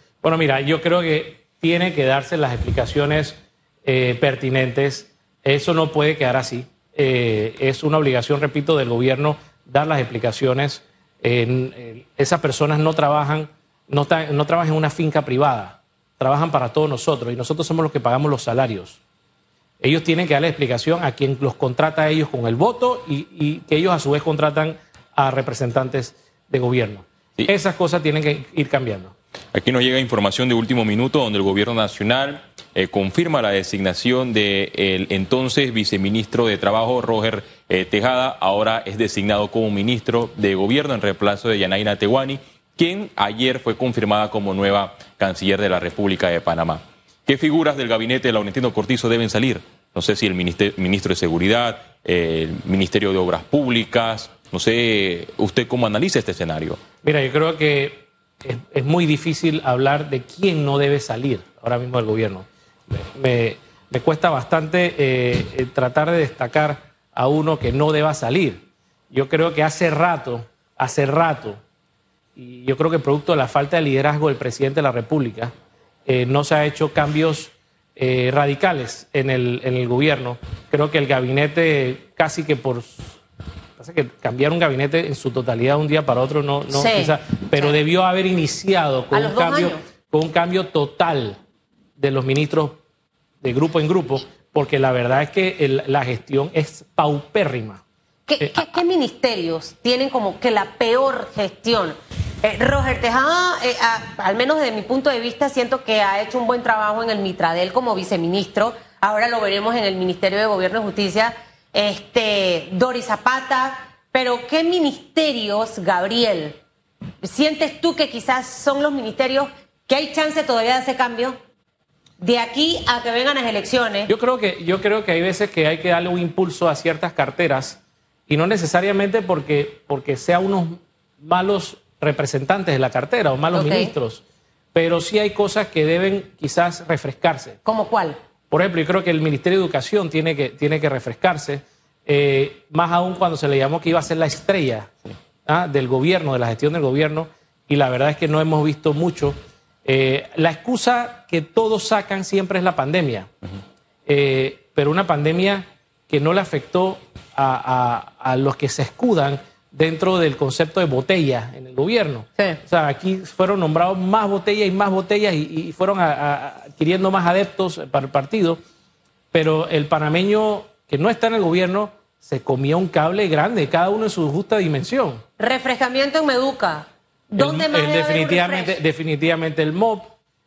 Bueno, mira, yo creo que tiene que darse las explicaciones eh, pertinentes. Eso no puede quedar así. Eh, es una obligación, repito, del gobierno dar las explicaciones. esas personas no trabajan, no trabajan en una finca privada, trabajan para todos nosotros y nosotros somos los que pagamos los salarios. Ellos tienen que darle explicación a quien los contrata a ellos con el voto y, que ellos a su vez contratan a representantes de gobierno. Esas cosas tienen que ir cambiando. Aquí nos llega información de último minuto donde el gobierno nacional eh, confirma la designación del entonces viceministro de Trabajo, Roger eh, Tejada, ahora es designado como ministro de Gobierno en reemplazo de Yanaina Tehuani, quien ayer fue confirmada como nueva canciller de la República de Panamá. ¿Qué figuras del gabinete de Laurentino Cortizo deben salir? No sé si el ministro de Seguridad, el Ministerio de Obras Públicas, no sé, ¿usted cómo analiza este escenario? Mira, yo creo que es, muy difícil hablar de quién no debe salir ahora mismo del gobierno. Me, cuesta bastante eh, eh, tratar de destacar a uno que no deba salir. Yo creo que hace rato, hace rato, y yo creo que producto de la falta de liderazgo del presidente de la República, eh, no se ha hecho cambios radicales en el, en el gobierno. Creo que el gabinete casi que por Pasa que cambiar un gabinete en su totalidad de un día para otro no, no pero debió haber iniciado con un, cambio, con un cambio total de los ministros de grupo en grupo, porque la verdad es que la gestión es paupérrima. ¿Qué, eh, ministerios tienen como que la peor gestión? Eh, Roger Tejada, eh, al menos desde mi punto de vista, siento que ha hecho un buen trabajo en el Mitradel como viceministro. Ahora lo veremos en el Ministerio de Gobierno y Justicia este, Doris Zapata, pero ¿qué ministerios, Gabriel, sientes tú que quizás son los ministerios que hay chance todavía de hacer cambio? De aquí a que vengan las elecciones. Yo creo que, yo creo que hay veces que hay que darle un impulso a ciertas carteras y no necesariamente porque, porque sea unos malos representantes de la cartera o malos ministros, pero sí hay cosas que deben quizás refrescarse. ¿Cómo cuál? Por ejemplo, yo creo que el Ministerio de Educación tiene que, tiene que refrescarse, eh, más aún cuando se le llamó que iba a ser la estrella ¿ah? del gobierno, de la gestión del gobierno, y la verdad es que no hemos visto mucho. Eh, la excusa que todos sacan siempre es la pandemia, eh, pero una pandemia que no le afectó a, a los que se escudan dentro del concepto de botella en el gobierno. O sea, aquí fueron nombrados más botellas y más botellas y, fueron adquiriendo más adeptos para el partido, pero el panameño que no está en el gobierno se comía un cable grande, cada uno en su justa dimensión. Refrescamiento en Meduca. ¿Dónde más definitivamente, definitivamente el MOP.